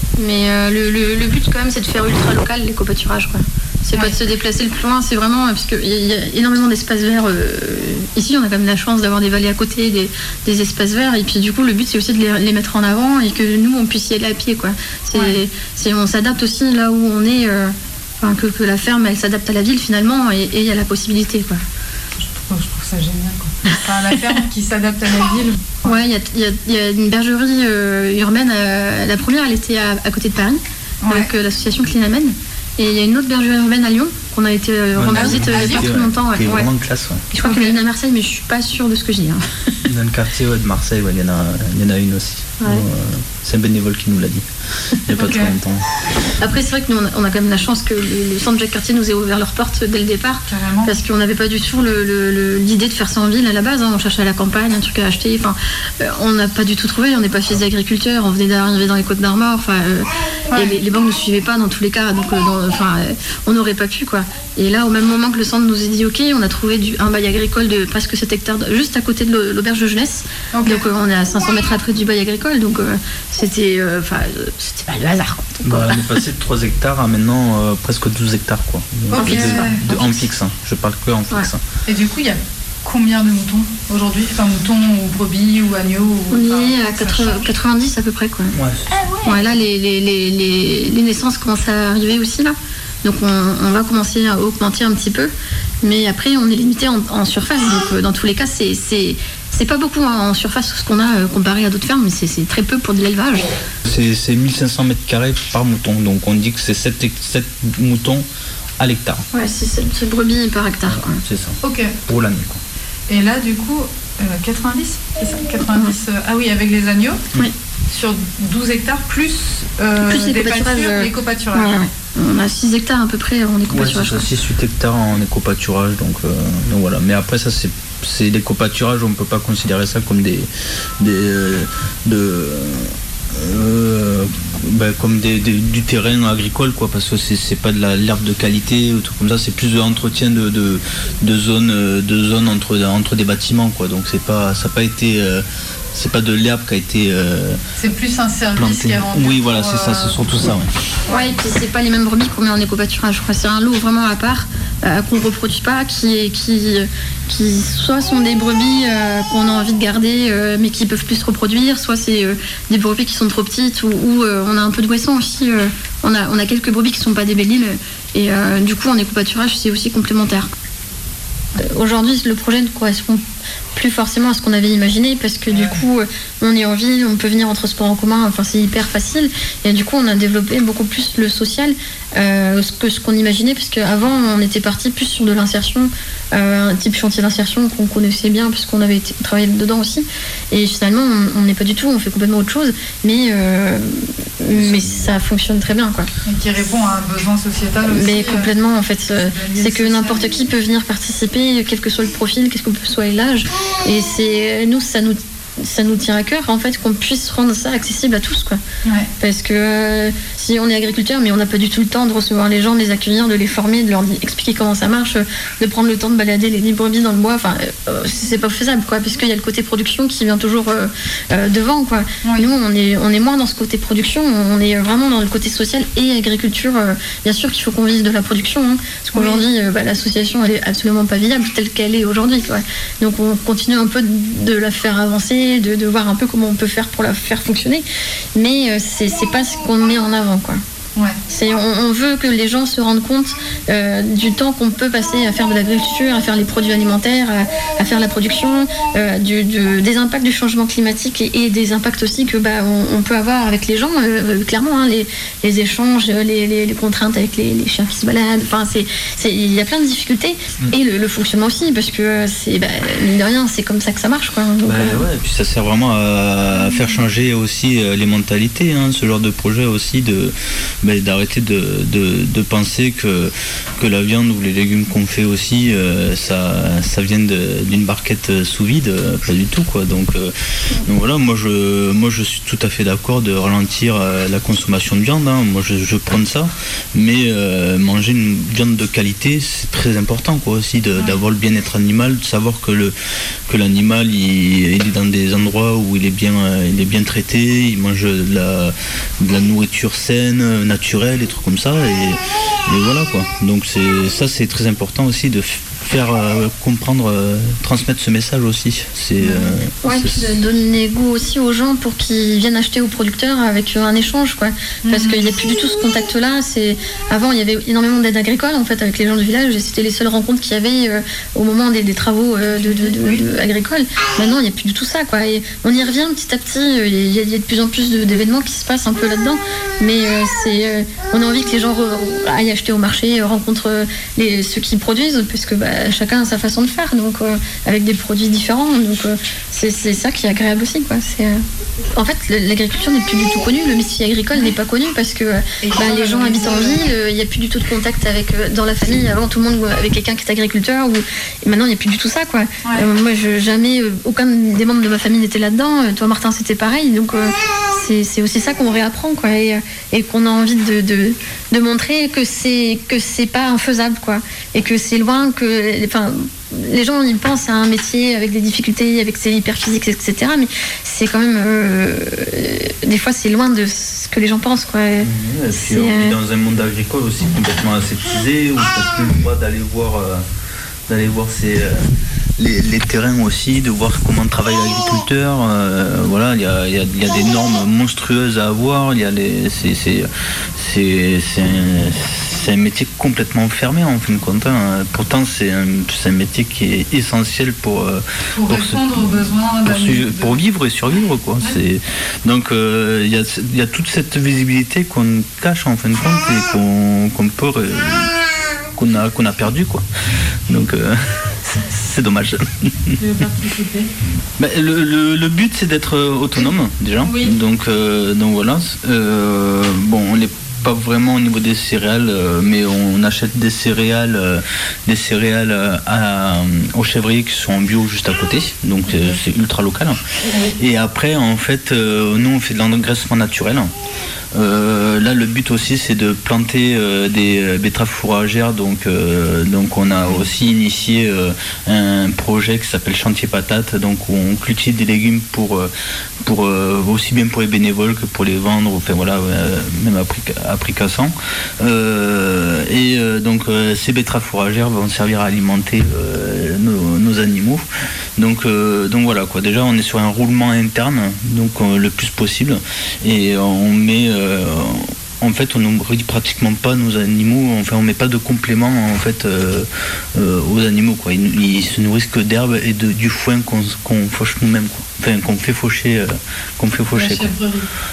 Mais le, le- le but quand même c'est de faire ultra local l'éco-pâturage C'est pas de se déplacer le plus loin, c'est vraiment parce qu'il y, a énormément d'espaces verts. euh, ici, on a quand même la chance d'avoir des vallées à côté, des, des espaces verts, et puis du coup, le but c'est aussi de les, les mettre en avant et que nous on puisse y aller à pied quoi. Ouais. on s'adapte aussi là où on est, euh, enfin, que, que la ferme elle s'adapte à la ville finalement, et il y a la possibilité quoi. Je trouve, je trouve ça génial. Quoi. Enfin, la ferme qui s'adapte à la ville. Ouais, il y y y a une bergerie euh, urbaine. euh, la première, elle était à, à côté de Paris, Ouais. avec euh, l'association Clean Amen. Et il y a une autre bergerie urbaine à Lyon qu'on a été euh, rendre visite Lyon. euh, il y a pas est- très longtemps. ouais. qui est Ouais. classe. ouais. Je crois qu'il y en a une à Marseille, mais je suis pas sûre de ce que je dis. hein. Dans le quartier ouais, de Marseille, ouais, il y, en a- il y en a une aussi. Ouais. Euh, c'est un bénévole qui nous l'a dit. Il n'y a pas très longtemps. Après, c'est vrai que nous, on a, on a quand même la chance que le, le centre Jacques Cartier nous ait ouvert leurs portes dès le départ. Carrément. Parce qu'on n'avait pas du tout le- le- le- l'idée de faire ça en ville à la base. hein. On cherchait à la campagne, un truc à acheter. Enfin, euh, on n'a pas du tout trouvé. On n'est pas fils d'agriculteurs. On venait d'arriver dans les Côtes d'Armor. Enfin, euh, et les, les banques ne nous suivaient pas dans tous les cas. Donc, euh, dans- enfin, euh, on n'aurait pas pu quoi. Et là, au même moment que le centre nous a dit OK, on a trouvé du, un bail agricole de presque 7 hectares, juste à côté de l'au- de jeunesse. Donc, euh, on est à 500 mètres après du bail agricole. Donc, euh, c'était, euh, enfin, euh, c'était pas le hasard. quoi. Donc, Bah, on est passé de 3 hectares à maintenant euh, presque 12 hectares. Quoi. Ok. De- de- en fixe, hein. je parle que en fixe. Ouais. hein. Et du coup, il y a combien de moutons aujourd'hui? Enfin, moutons ou brebis ou agneaux ou- On est à ça 80 change. 90 à peu près quoi. Ouais. Ouais, là les, les, les, les, les naissances commencent à arriver aussi là. Donc on, on va commencer à augmenter un petit peu. Mais après on est limité en, en surface. Donc dans tous les cas c'est c'est pas beaucoup en surface ce qu'on a euh, comparé à d'autres fermes, mais c'est très peu pour de l'élevage. C'est c'est 1500 mètres carrés par mouton. Donc on dit que c'est 7, moutons à l'hectare. Ouais, c'est c'est- c'est brebis par hectare. quoi. C'est ça. Ok. Pour l'année. quoi. Et là, du coup, euh, 90 c'est ça? 90. euh, ah oui, avec les agneaux? Oui. Sur 12 hectares, plus, euh, Plus des l'éco-pâturage, pâtures, euh, l'éco-pâturage. Ouais, ouais. On a 6 hectares à peu près en éco-pâturage. c'est ça, 6-8 hectares en éco-pâturage. Donc, euh, donc voilà. Mais après, ça, c'est c'est l'éco-pâturage. On ne peut pas considérer ça comme des. des euh, de, euh, ben, comme des, des- du terrain agricole quoi parce que c'est c'est pas de la- l'herbe de qualité ou tout comme ça c'est plus de l'entretien de, de, de zones de zones entre entre des bâtiments quoi donc c'est pas ça n'a pas été euh, c'est pas de l'herbe qui a été euh, C'est plus un service qu'avant. oui voilà c'est ça c'est euh, surtout ça ouais. Ouais, et puis c'est pas les mêmes brebis qu'on met en éco-pâturage. Je crois c'est un lot vraiment à part euh, qu'on reproduit pas, qui, est- qui, qui soit sont des brebis euh, qu'on a envie de garder, euh, mais qui peuvent plus se reproduire, soit c'est euh, des brebis qui sont trop petites ou, ou, euh, on a un peu de goisson aussi. euh, on a on a quelques brebis qui sont pas des belle et euh, du coup en éco-pâturage c'est aussi complémentaire. Euh, Aujourd'hui, le projet ne correspond plus forcément à ce qu'on avait imaginé parce que du coup, euh, on est en ville, on peut venir en transport en commun, enfin c'est hyper facile. Et du coup, on a développé beaucoup plus le social euh, que ce qu'on imaginait parce qu'avant, on était parti plus sur de l'insertion, euh, un type chantier d'insertion qu'on connaissait bien parce qu'on avait été, travaillé dedans aussi. Et finalement, on n'est pas du tout, on fait complètement autre chose, mais euh, mais ça fonctionne très bien quoi. Et qui répond à un besoin sociétal aussi. Mais complètement, en fait. C'est que n'importe qui peut venir participer, quel que soit le profil, quel que soit l'âge. Et c'est nous, ça nous ça nous tient à cœur en fait qu'on puisse rendre ça accessible à tous quoi. Parce que euh, si on est agriculteur mais on n'a pas du tout le temps de recevoir les gens, de les accueillir, de les former, de leur expliquer comment ça marche, euh, de prendre le temps de balader les brebis dans le bois, enfin euh, c'est pas faisable quoi, puisqu'il y a le côté production qui vient toujours devant quoi. Nous on est on est moins dans ce côté production, on est vraiment dans le côté social et agriculture. bien sûr qu'il faut qu'on vise de la production, hein, parce qu'aujourd'hui bah, l'association elle est absolument pas viable telle qu'elle est aujourd'hui. Donc on continue un peu de la faire avancer, de, de voir un peu comment on peut faire pour la faire fonctionner, mais euh, c'est c'est pas ce qu'on met en avant quoi. C'est, on, on veut que les gens se rendent compte euh, du temps qu'on peut passer à faire de l'agriculture, à faire les produits alimentaires, à, à faire la production, euh, du- du- des impacts du changement climatique et, et des impacts aussi que bah, on, on peut avoir avec les gens, euh, clairement, hein, les, les échanges, les, les- les contraintes avec les, les chiens qui se baladent. Enfin, c'est, il y a plein de difficultés et le, le fonctionnement aussi, parce que c'est bah, mine de rien, c'est comme ça que ça marche. Quoi. Donc, Bah euh, ouais, et puis ça sert vraiment à, faire changer aussi les mentalités, hein, ce genre de projet aussi, de d'arrêter de, de, de penser que, que la viande ou les légumes qu'on fait aussi, euh, ça, ça vient d'une barquette sous vide, euh, pas du tout quoi. Donc, euh, donc voilà, moi je, moi je suis tout à fait d'accord de ralentir la consommation de viande, hein. moi je, je prends ça, mais manger une viande de qualité c'est très important quoi aussi, d'avoir le bien-être animal, de savoir que le que l'animal il, il est dans des endroits où il est bien il est bien traité, il mange de la, de la nourriture saine, naturelle, et trucs comme ça et, et voilà quoi. Donc c'est ça c'est très important aussi de faire euh, comprendre, euh, transmettre ce message aussi. C'est euh, Ouais, de donner goût aussi aux gens pour qu'ils viennent acheter aux producteurs avec un échange, quoi. Parce qu'il n'y a plus du tout ce contact-là. C'est avant, il y avait énormément d'aide agricole en fait avec les gens du village. et C'était les seules rencontres qu'il y avait euh, au moment des, des travaux de, de- de- de- agricoles. Maintenant, il n'y a plus du tout ça, quoi. Et on y revient petit à petit. Il y, a, il y a de plus en plus d'événements qui se passent un peu là-dedans. Mais c'est, on a envie que les gens aillent acheter au marché, rencontrent les, ceux qui produisent, parce que bah, chacun a sa façon de faire, donc euh, avec des produits différents. Donc euh, c'est ça qui est agréable aussi, quoi. Euh, En fait, l'agriculture n'est plus du tout connue, le métier agricole n'est pas connu parce que euh, bah, les gens habitent en ville, euh, il n'y a plus du tout de contact avec euh, dans la famille. Avant, tout le monde euh, avait quelqu'un qui est agriculteur, ou et maintenant il n'y a plus du tout ça, quoi. Euh, moi, je, jamais euh, aucun des membres de ma famille n'était là-dedans. Euh, Toi, Martin, c'était pareil. Donc euh, c'est aussi ça qu'on réapprend, quoi, et, euh, et qu'on a envie de, de, de montrer que c'est pas infaisable, quoi, et que c'est loin que, enfin, les gens ils pensent à un métier avec des difficultés, avec ses hyperphysiques, etc. Mais c'est quand même euh, des fois c'est loin de ce que les gens pensent, quoi. Et puis C'est, on vit euh, dans un monde agricole aussi complètement aseptisé où t'as plus le droit d'aller voir euh, d'aller voir ces, euh, les, les terrains aussi, de voir comment travaille l'agriculteur. voilà, il y a, il y a- il y a des normes monstrueuses à avoir. Il y a les, c'est, c'est, c'est, un, métier complètement fermé en fin de compte. hein. Pourtant, c'est un, métier qui est essentiel pour, euh, Pour Pour répondre aux besoins pour, d'un- su- pour vivre et survivre quoi. Donc euh, il y, a, il y a toute cette visibilité qu'on cache en fin de compte et qu'on peut qu'on a qu'on a perdu quoi. Donc euh, c'est dommage. Ben, le, le- le but c'est d'être autonome déjà. Donc euh, donc voilà. Euh, bon on n'est pas vraiment au niveau des céréales, euh, mais on achète des céréales, euh, des céréales euh, à, au chèvrier qui sont en bio juste à côté, donc c'est ultra local. Et après, en fait, nous on fait de l'engraissement naturel. Euh, là, le but aussi, c'est de planter euh, des euh, betteraves fourragères. Donc, donc, on a aussi initié un projet qui s'appelle Chantier Patate. Donc, où on cultive des légumes pour, pour aussi bien pour les bénévoles que pour les vendre. Enfin voilà, même à prix, cassant. Et donc, ces betteraves fourragères vont servir à alimenter nos animaux. Donc, euh, donc voilà quoi. Déjà, on est sur un roulement interne, donc euh, le plus possible, et on met, euh, en fait, on nourrit pratiquement pas nos animaux. Enfin, on met pas de compléments en fait euh, euh, aux animaux quoi. Ils, ils se nourrissent que d'herbe et de, du foin qu'on qu'on fauche nous-mêmes. Enfin, qu'on fait faucher, euh, qu'on fait faucher. quoi.